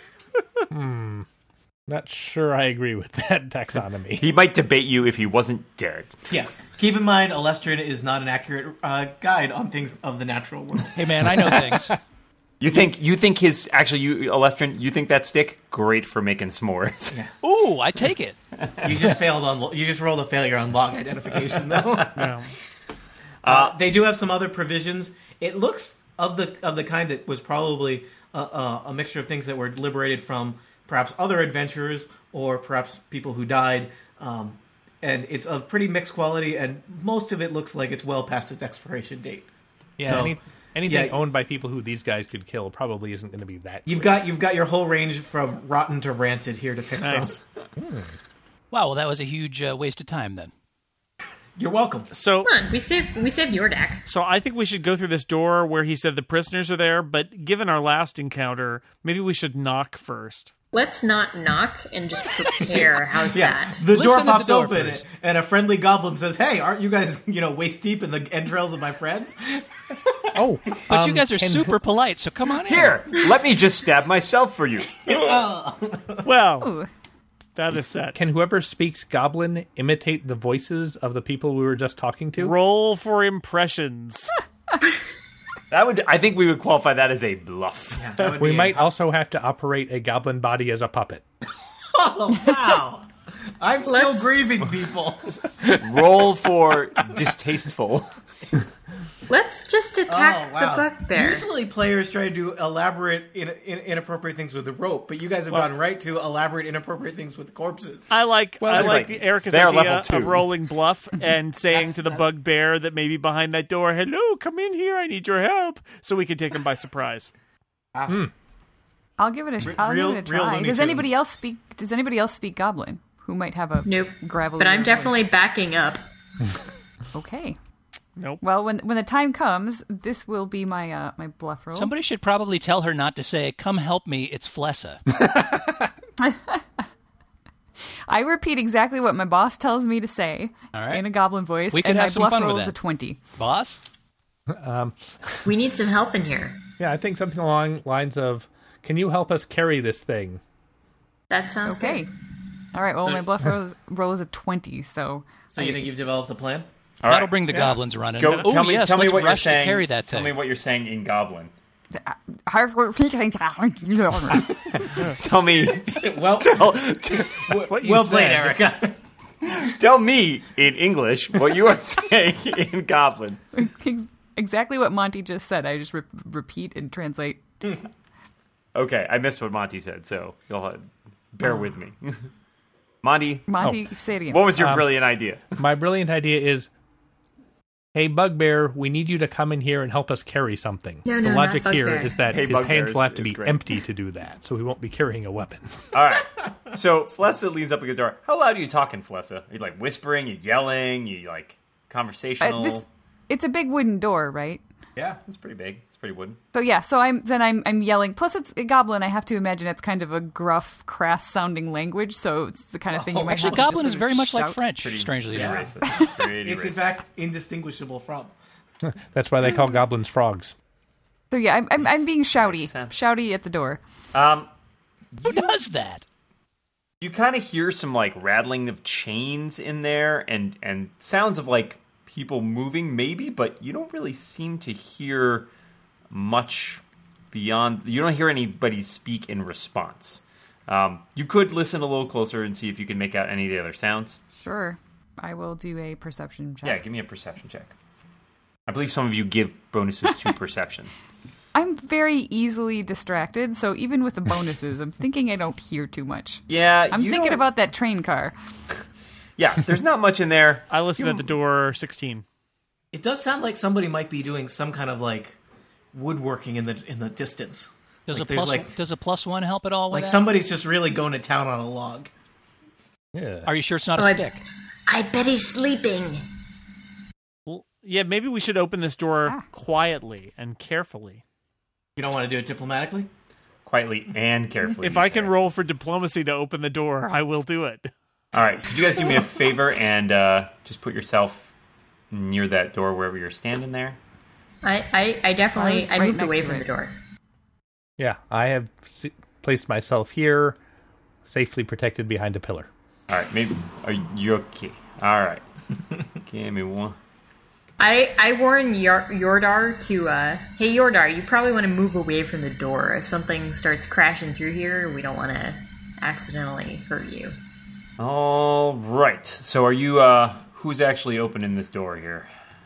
Not sure I agree with that taxonomy. He might debate you if he wasn't dead. Yeah. Keep in mind, Alestrin is not an accurate uh, guide on things of the natural world. Hey, man, I know things. You think you think his actually you Alestrin, you think that stick great for making s'mores. Ooh, I take it. You just failed on. lo- You just rolled a failure on log identification, though. Yeah. Uh, they do have some other provisions. It looks of the of the kind that was probably a, a, a mixture of things that were liberated from perhaps other adventurers or perhaps people who died. Um, and it's of pretty mixed quality, and most of it looks like it's well past its expiration date. Yeah, So- any, anything yeah. owned by people who these guys could kill probably isn't going to be that. You've got you've got your whole range from rotten to rancid here to pick Nice. from. Wow, well, that was a huge uh, waste of time then. You're welcome. So, Come on, we saved we saved your deck. so I think we should go through this door where he said the prisoners are there. But given our last encounter, maybe we should knock first. Let's not knock and just prepare. How's Yeah, that? the Listen door to the pops door open, first. and a friendly goblin says, "Hey, aren't you guys you know waist deep in the entrails of my friends?" Oh, But um, you guys are can- super polite, so come on in. Here, let me just stab myself for you. Well, Ooh. that is set. Can whoever speaks goblin imitate the voices of the people we were just talking to? Roll for impressions. That would I think we would qualify that as a bluff. That would we be might also have to operate a goblin body as a puppet. Oh, wow. I'm still Let's- grieving, people. Roll for distasteful. Let's just attack oh, wow. the bugbear. Usually, players try to do elaborate, in, in, inappropriate things with the rope, but you guys have gone right to elaborate, inappropriate things with corpses. I like I it's like, like Erica's they're idea level two. of rolling bluff and saying to the bugbear that maybe behind that door, "Hello, come in here. I need your help," so we can take him by surprise. I'll give it a. sh- I'll real- give it a real try. Looney Does anybody Tunes. else speak? Does anybody else speak Goblin? Who might have a Nope. gravel? But I'm definitely backing up. okay. Nope. Well, when when the time comes, this will be my uh, my bluff roll. Somebody should probably tell her not to say, come help me, it's Flessa. I repeat exactly what my boss tells me to say All right. in a goblin voice, We could and have my some bluff fun roll with is that. a twenty. Boss? We need some help in here. Yeah, I think something along lines of, "Can you help us carry this thing?" That sounds Okay. good. All right. Well, my bluff roll is, roll is a twenty, so So, you think you've developed a plan? All That'll bring the goblins around. And Go, oh, tell me, yes, tell me let's what you're rush saying. to carry that tell thing. me what you're saying in Goblin. I Tell me, Well, tell, t- What you well said. played, Erica. tell me in English what you are saying in Goblin. exactly what Monty just said. I just re- repeat and translate. Okay, I missed what Monty said, so you'll uh, Oh. bear with me. Monty, Monty, say it again. Oh. Um, what was your brilliant idea? My brilliant idea is, "Hey Bugbear, we need you to come in here and help us carry something." No, the no, not logic here Bugbear. is that Hey his Bugbear hands is- will have to is be great. empty to do that, so he won't be carrying a weapon. All right. So Flessa leans up against the door. How loud are you talking, Flessa? Are you like whispering? You yelling? You like Uh, conversational? this, it's a big wooden door, right? Yeah. it's pretty big. It's pretty wooden. So yeah, so I'm then I'm I'm yelling. Plus, it's a goblin. I have to imagine it's kind of a gruff, crass-sounding language. So it's the kind of thing you might Actually, have to just Goblin is sort of very much like shout. French, Pretty, strangely pretty enough. racist. Pretty It's racist. in fact indistinguishable from. That's why they call goblins frogs. So yeah, I'm I'm, I'm being shouty, Makes sense. shouty at the door. Um, Who does that? you kind of hear some like rattling of chains in there, and and sounds of like people moving, maybe, but you don't really seem to hear much beyond. You don't hear anybody speak in response. Um, you could listen a little closer and see if you can make out any of the other sounds. Sure, I will do a perception check. Yeah, give me a perception check. I believe some of you give bonuses to perception. I'm very easily distracted, so even with the bonuses, I'm thinking I don't hear too much. Yeah, I'm you thinking don't- about that train car. Yeah, there's not much in there. I listened at the door 16. It does sound like somebody might be doing some kind of like woodworking in the in the distance. Does like, a there's plus like does a plus one help at all? With like that? somebody's just really going to town on a log. Yeah. Are you sure it's not a Oh, I- stick? I bet he's sleeping. Well, yeah, maybe we should open this door Ah. quietly and carefully. You don't want to do it diplomatically. Quietly and carefully. If you I say. can roll for diplomacy to open the door, I will do it. All right, could you guys do me a favor and uh, just put yourself near that door wherever you're standing there. I, I, I I definitely was I right moved next away to from it. the door. Yeah, I have se- placed myself here, safely protected behind a pillar. All right, maybe are you okay? All right, give me one. I I warn Yor- Yordar to uh, hey Yordar, you probably want to move away from the door. If something starts crashing through here, we don't want to accidentally hurt you. All right. So are you? Uh, who's actually opening this door here?